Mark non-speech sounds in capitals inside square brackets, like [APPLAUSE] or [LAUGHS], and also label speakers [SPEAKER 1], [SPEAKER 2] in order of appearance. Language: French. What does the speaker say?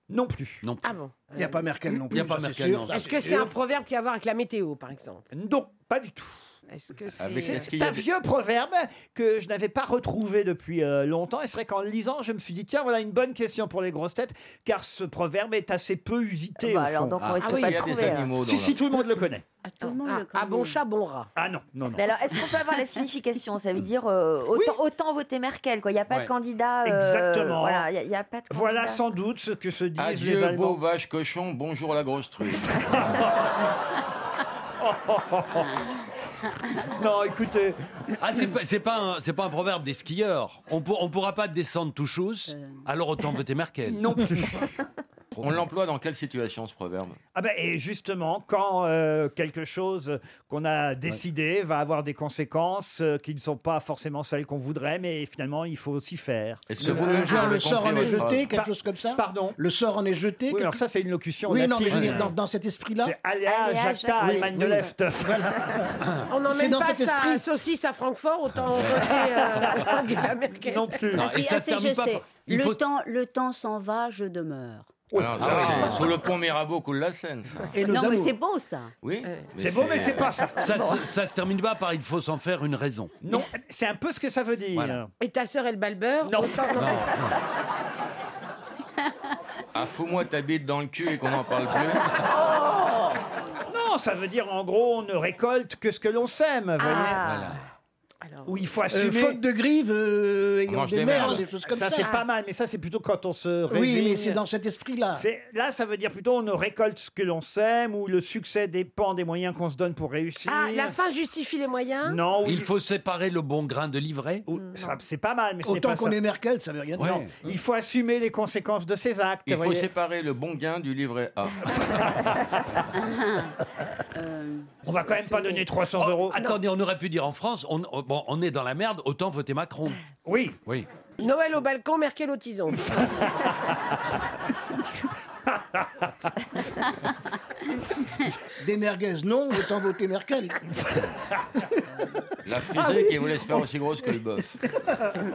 [SPEAKER 1] Non plus. Ah
[SPEAKER 2] Non plus.
[SPEAKER 3] Il n'y a pas Merkel non
[SPEAKER 2] Il
[SPEAKER 3] plus.
[SPEAKER 2] n'y a pas
[SPEAKER 3] ça, c'est
[SPEAKER 2] Merkel,
[SPEAKER 3] sûr.
[SPEAKER 2] non.
[SPEAKER 4] Est-ce que c'est un proverbe qui a à voir avec la météo, par exemple
[SPEAKER 1] Non, pas du tout.
[SPEAKER 4] Est-ce que
[SPEAKER 5] Ah,
[SPEAKER 1] Ah, C'est
[SPEAKER 4] c'est...
[SPEAKER 1] c'est un vieux proverbe que je n'avais pas retrouvé depuis euh, longtemps. Et c'est vrai qu'en le lisant, je me suis dit, tiens, voilà une bonne question pour les grosses têtes, car ce proverbe est assez peu usité.
[SPEAKER 5] Ah bah
[SPEAKER 1] au
[SPEAKER 5] alors,
[SPEAKER 1] fond.
[SPEAKER 5] donc, on Ah, risque ah oui, pas de il y a des trouver, alors. animaux dans
[SPEAKER 1] Si,
[SPEAKER 5] la-
[SPEAKER 1] si, tout le monde le connaît.
[SPEAKER 4] Ah, ah, bon chat, bon rat.
[SPEAKER 1] Ah non, non, non.
[SPEAKER 5] Mais alors, est-ce qu'on peut avoir la signification Ça veut dire euh, autant, autant voter Merkel, quoi. Il n'y a pas
[SPEAKER 1] Ouais.
[SPEAKER 5] de candidat. euh,
[SPEAKER 1] Exactement.
[SPEAKER 5] Voilà, il n'y a, il y a pas de candidat.
[SPEAKER 1] Voilà sans doute ce que se disent les
[SPEAKER 6] Adieu,
[SPEAKER 1] Allemands.
[SPEAKER 6] beau vache cochon, bonjour la grosse
[SPEAKER 1] [LAUGHS]
[SPEAKER 6] truie.
[SPEAKER 2] [LAUGHS]
[SPEAKER 1] non, écoutez.
[SPEAKER 2] Ah, c'est pas, c'est pas, un- c'est pas un proverbe des skieurs. On pour, on pourra pas descendre tout chose, alors autant voter Merkel.
[SPEAKER 1] Euh. Non plus.
[SPEAKER 6] On l'emploie dans quelle situation ce proverbe
[SPEAKER 1] Ah ben, et justement, quand euh, quelque chose qu'on a décidé va avoir des conséquences euh, qui ne sont pas forcément celles qu'on voudrait, mais finalement, il faut aussi faire.
[SPEAKER 6] Et
[SPEAKER 3] Le, le genre, le sort en est jeté, quelque chose comme ça
[SPEAKER 1] Pardon
[SPEAKER 3] Le sort en est jeté
[SPEAKER 1] Oui,
[SPEAKER 3] quelque-
[SPEAKER 1] alors ça, c'est une locution
[SPEAKER 3] Oui, non, mais je veux
[SPEAKER 1] latine.
[SPEAKER 3] dire, dans, dans cet esprit-là
[SPEAKER 1] C'est Aléa
[SPEAKER 3] Aléa
[SPEAKER 1] jacta,
[SPEAKER 3] jacta, oui,
[SPEAKER 1] Allemagne de
[SPEAKER 3] oui.
[SPEAKER 1] l'Est. [LAUGHS]
[SPEAKER 4] On
[SPEAKER 3] C'est
[SPEAKER 4] n'emmène
[SPEAKER 3] dans
[SPEAKER 4] pas
[SPEAKER 3] cet
[SPEAKER 4] sa
[SPEAKER 3] esprit.
[SPEAKER 4] saucisse à Francfort, autant voter
[SPEAKER 7] [LAUGHS]
[SPEAKER 4] euh, Angela Merkel.
[SPEAKER 1] Non plus.
[SPEAKER 8] Ah, si,
[SPEAKER 6] et ça
[SPEAKER 8] ah,
[SPEAKER 6] se
[SPEAKER 8] si,
[SPEAKER 6] termine
[SPEAKER 8] je
[SPEAKER 6] pas
[SPEAKER 8] sais.
[SPEAKER 6] par- il
[SPEAKER 8] Le
[SPEAKER 6] faut-
[SPEAKER 8] temps, le temps s'en va, je demeure.
[SPEAKER 6] Alors, ça, Ah,
[SPEAKER 1] Ah,
[SPEAKER 6] c'est Sous le pont Mirabeau coule la Seine. ça.
[SPEAKER 8] non, mais c'est beau ça.
[SPEAKER 6] Oui.
[SPEAKER 3] Euh,
[SPEAKER 1] C'est beau, mais c'est pas ça.
[SPEAKER 2] euh, [LAUGHS] Ça, se- ça se termine pas par il faut s'en faire une raison.
[SPEAKER 1] Non, euh, c'est un peu ce que ça veut dire.
[SPEAKER 2] Voilà.
[SPEAKER 4] Et ta sœur, elle balbeur
[SPEAKER 1] Non.
[SPEAKER 4] autant-
[SPEAKER 6] Ah, fous-moi ta bite dans le cul et qu'on n'en parle plus.
[SPEAKER 1] [LAUGHS] Oh Non, ça veut dire en gros, on ne récolte que ce que l'on sème. vous voyez
[SPEAKER 4] Ah.
[SPEAKER 1] Où il faut
[SPEAKER 3] Euh,
[SPEAKER 1] assumer.
[SPEAKER 3] faute de grive, euh, ayant
[SPEAKER 6] mange
[SPEAKER 3] des,
[SPEAKER 6] des
[SPEAKER 3] mères,
[SPEAKER 6] merdes.
[SPEAKER 3] des choses comme ça.
[SPEAKER 1] ça, c'est pas mal, mais ça, c'est plutôt quand on se résigne.
[SPEAKER 3] Oui, mais c'est dans cet esprit-là.
[SPEAKER 1] C'est- Là, ça veut dire plutôt on ne récolte ce que l'on sème ou le succès dépend des moyens qu'on se donne pour réussir.
[SPEAKER 4] Ah, la fin justifie les moyens
[SPEAKER 1] Non, ou-
[SPEAKER 2] Il faut séparer le bon grain de l'ivraie.
[SPEAKER 1] ou-
[SPEAKER 4] Mm,
[SPEAKER 1] ça, c'est pas mal, mais ce n'est
[SPEAKER 3] Autant
[SPEAKER 1] pas
[SPEAKER 3] qu'on
[SPEAKER 1] ça.
[SPEAKER 3] est Merkel, ça veut rien dire.
[SPEAKER 2] Ouais.
[SPEAKER 3] Non.
[SPEAKER 1] Il faut assumer les conséquences de ses actes.
[SPEAKER 6] Il faut
[SPEAKER 1] voyez.
[SPEAKER 6] séparer le bon gain du livret A.
[SPEAKER 4] [LAUGHS]
[SPEAKER 1] On va quand même pas donner 300
[SPEAKER 2] Oh,
[SPEAKER 1] euros.
[SPEAKER 3] ah,
[SPEAKER 2] attendez, on aurait pu dire en France, on, oh, bon, on est dans la merde, autant voter Macron.
[SPEAKER 1] Oui.
[SPEAKER 2] Oui.
[SPEAKER 4] Noël au balcon, Merkel au tison.
[SPEAKER 3] Des merguez, non, autant voter Merkel.
[SPEAKER 1] Ah,
[SPEAKER 6] La frisée qui vous laisse faire aussi grosse que le bœuf.